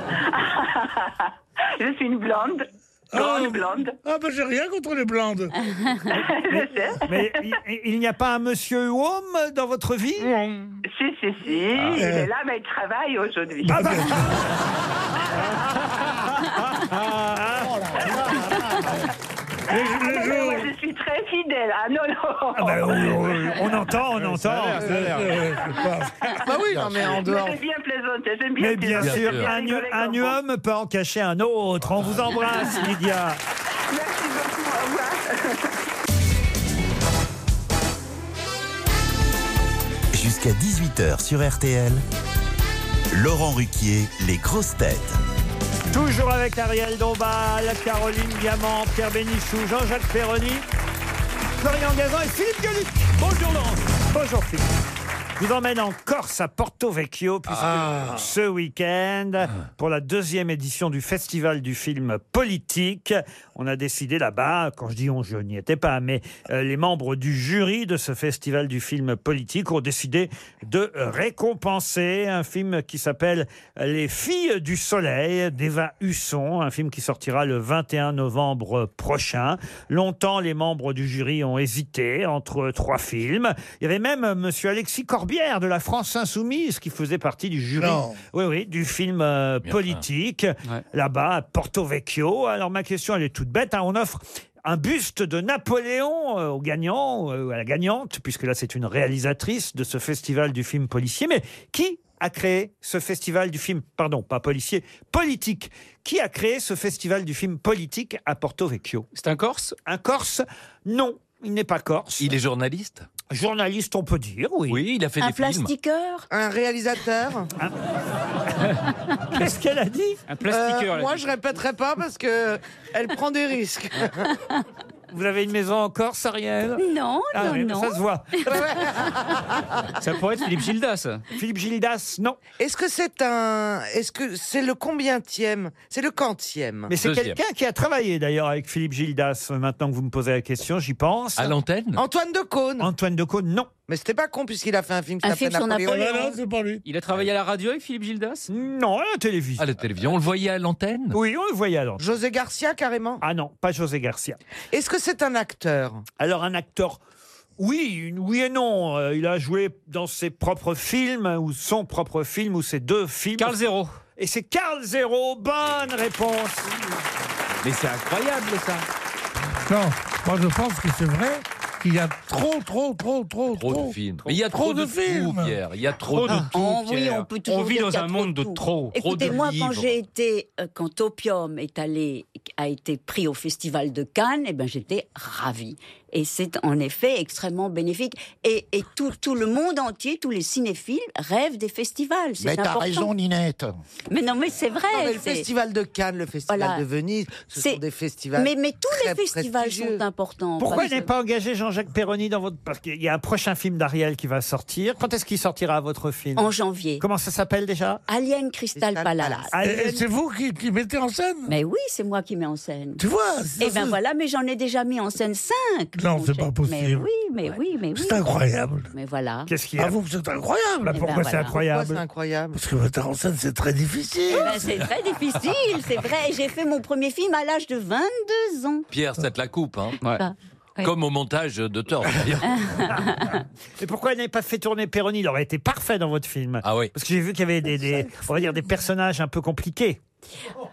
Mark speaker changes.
Speaker 1: je suis une blonde.
Speaker 2: Blonde, blonde. Ah, ben j'ai rien contre les blondes.
Speaker 3: Mais il, il n'y a pas un monsieur Homme dans votre vie
Speaker 1: Si, si, si.
Speaker 3: Ah.
Speaker 1: il
Speaker 3: Euh.
Speaker 1: est là, mais il travaille aujourd'hui.
Speaker 3: Ah bah, ah,
Speaker 1: Ah, non, moi, je suis très fidèle. Ah non, non.
Speaker 3: bah, oh, euh, On entend, on entend.
Speaker 4: Ah,
Speaker 3: Euh, Bah
Speaker 1: Bah
Speaker 5: Bah oui, non, mais en dehors.
Speaker 1: J'aime bien plaisanter, j'aime bien
Speaker 3: Mais bien
Speaker 1: plaisanter.
Speaker 3: sûr, Ah, un, nu- un homme peut en cacher un autre. On vous embrasse, Lydia.
Speaker 6: Jusqu'à 18h sur RTL. Laurent Ruquier, les grosses têtes.
Speaker 3: Toujours avec Ariel Dombal, Caroline Diamant, Pierre Bénichou, Jean-Jacques Ferroni, Florian Gazan et Philippe Gueluc. Bonjour Laurent. Bonjour Philippe. Je vous emmène en Corse à Porto Vecchio puisque ce week-end, pour la deuxième édition du Festival du film politique, on a décidé là-bas, quand je dis on, je n'y étais pas, mais euh, les membres du jury de ce Festival du film politique ont décidé de récompenser un film qui s'appelle Les filles du soleil d'Eva Husson, un film qui sortira le 21 novembre prochain. Longtemps, les membres du jury ont hésité entre trois films. Il y avait même euh, Monsieur Alexis Corbière de la France Insoumise qui faisait partie du jury.
Speaker 2: Non.
Speaker 3: Oui, oui, du film euh, politique là-bas à Porto Vecchio. Alors ma question, elle est toute bête. hein. On offre un buste de Napoléon euh, au gagnant, euh, à la gagnante, puisque là c'est une réalisatrice de ce festival du film policier. Mais qui a créé ce festival du film, pardon, pas policier, politique Qui a créé ce festival du film politique à Porto Vecchio C'est un Corse Un Corse Non, il n'est pas Corse. Il est journaliste Journaliste, on peut dire, oui. Oui, il a
Speaker 7: Un plastiqueur
Speaker 5: Un réalisateur
Speaker 3: Ah. Qu'est-ce qu'elle a dit
Speaker 8: Un
Speaker 5: Euh, moi, je répéterai pas parce que elle prend des risques.
Speaker 3: Vous avez une maison en Corse, Ariel
Speaker 7: Non,
Speaker 3: Ah
Speaker 7: non,
Speaker 3: oui,
Speaker 7: non.
Speaker 3: Ça se voit.
Speaker 8: Ça pourrait être Philippe Gildas.
Speaker 3: Philippe Gildas, non.
Speaker 5: Est-ce que c'est un. Est-ce que c'est le combientième C'est le quantième.
Speaker 3: Mais c'est quelqu'un qui a travaillé d'ailleurs avec Philippe Gildas. euh, Maintenant que vous me posez la question, j'y pense. À l'antenne
Speaker 5: Antoine Decaune.
Speaker 3: Antoine Decaune, non.
Speaker 5: Mais c'était pas con puisqu'il a fait un film qui
Speaker 8: Un
Speaker 5: s'appelle
Speaker 8: film sur
Speaker 5: Napoléon.
Speaker 8: Napoléon. Ah non,
Speaker 2: c'est pas lui.
Speaker 8: Il a travaillé à la radio avec Philippe Gildas
Speaker 3: Non, à la télévision.
Speaker 9: À la télévision, on le voyait à l'antenne
Speaker 3: Oui, on le voyait à l'antenne.
Speaker 5: José Garcia, carrément.
Speaker 3: Ah non, pas José Garcia.
Speaker 5: Est-ce que c'est un acteur
Speaker 3: Alors un acteur, oui, une- oui et non. Euh, il a joué dans ses propres films ou son propre film ou ses deux films. Carl
Speaker 8: Zéro.
Speaker 3: Et c'est Carl Zéro. Bonne réponse.
Speaker 9: Mais c'est incroyable ça.
Speaker 2: Non, moi je pense que c'est vrai qu'il y a trop, trop, trop, trop, trop.
Speaker 9: Trop de films. Mais il y a trop, de, tout,
Speaker 2: films.
Speaker 9: Pierre. Il y a trop de tout.
Speaker 7: Oh oui,
Speaker 9: Pierre.
Speaker 7: on peut toujours dire qu'il y a trop de tout. Écoutez, moi, quand j'ai été, euh, quand Opium est allé, a été pris au Festival de Cannes, eh ben, j'étais ravie. Et c'est en effet extrêmement bénéfique. Et, et tout, tout le monde entier, tous les cinéphiles rêvent des festivals. C'est
Speaker 4: Mais t'as
Speaker 7: important.
Speaker 4: raison, Ninette.
Speaker 7: Mais non, mais c'est vrai.
Speaker 5: Non, mais le
Speaker 7: c'est-
Speaker 5: festival de Cannes, le festival
Speaker 7: Voilà.
Speaker 5: de Venise, ce sont des festivals.
Speaker 7: Mais, mais tous les
Speaker 5: très
Speaker 7: festivals sont
Speaker 5: prestigieux.
Speaker 7: importants.
Speaker 3: Pourquoi
Speaker 7: Parce-
Speaker 3: n'est pas engagé Jean-Jacques Perroni dans votre... Parce qu'il y a un prochain film d'Ariel qui va sortir. Quand est-ce qu'il sortira votre film
Speaker 7: En janvier.
Speaker 3: Comment ça s'appelle déjà
Speaker 7: Alien Crystal Palace.
Speaker 9: Eh,
Speaker 2: Et- et c'est vous qui, qui mettez en scène
Speaker 7: Mais oui, c'est moi qui mets en scène.
Speaker 2: Tu vois, ça,
Speaker 7: Eh bien
Speaker 2: c'est-
Speaker 7: voilà, mais j'en ai déjà mis en scène cinq.
Speaker 2: Non,
Speaker 7: mon
Speaker 2: c'est
Speaker 7: cher.
Speaker 2: pas possible.
Speaker 7: Mais oui, hein. mais oui, mais oui.
Speaker 2: C'est incroyable.
Speaker 7: Mais voilà.
Speaker 3: Qu'est-ce qu'il
Speaker 2: y a Avoue que c'est incroyable.
Speaker 7: Eh ben voilà.
Speaker 5: Pourquoi c'est incroyable
Speaker 2: Parce que mettre en scène, c'est très
Speaker 7: Eh
Speaker 2: difficile.
Speaker 7: ben, c'est très difficile, c'est vrai. J'ai fait mon premier film à l'âge de 22 ans.
Speaker 9: Pierre, ça te la coupe. Hein.
Speaker 7: Ah, oui.
Speaker 9: Comme au montage de Thor. d'ailleurs.
Speaker 3: Et pourquoi il n'avait pas fait tourner Perroni Il aurait été parfait dans votre film.
Speaker 9: Ah oui.
Speaker 3: Parce que j'ai vu qu'il y avait des, des- on va dire, des personnages un peu compliqués.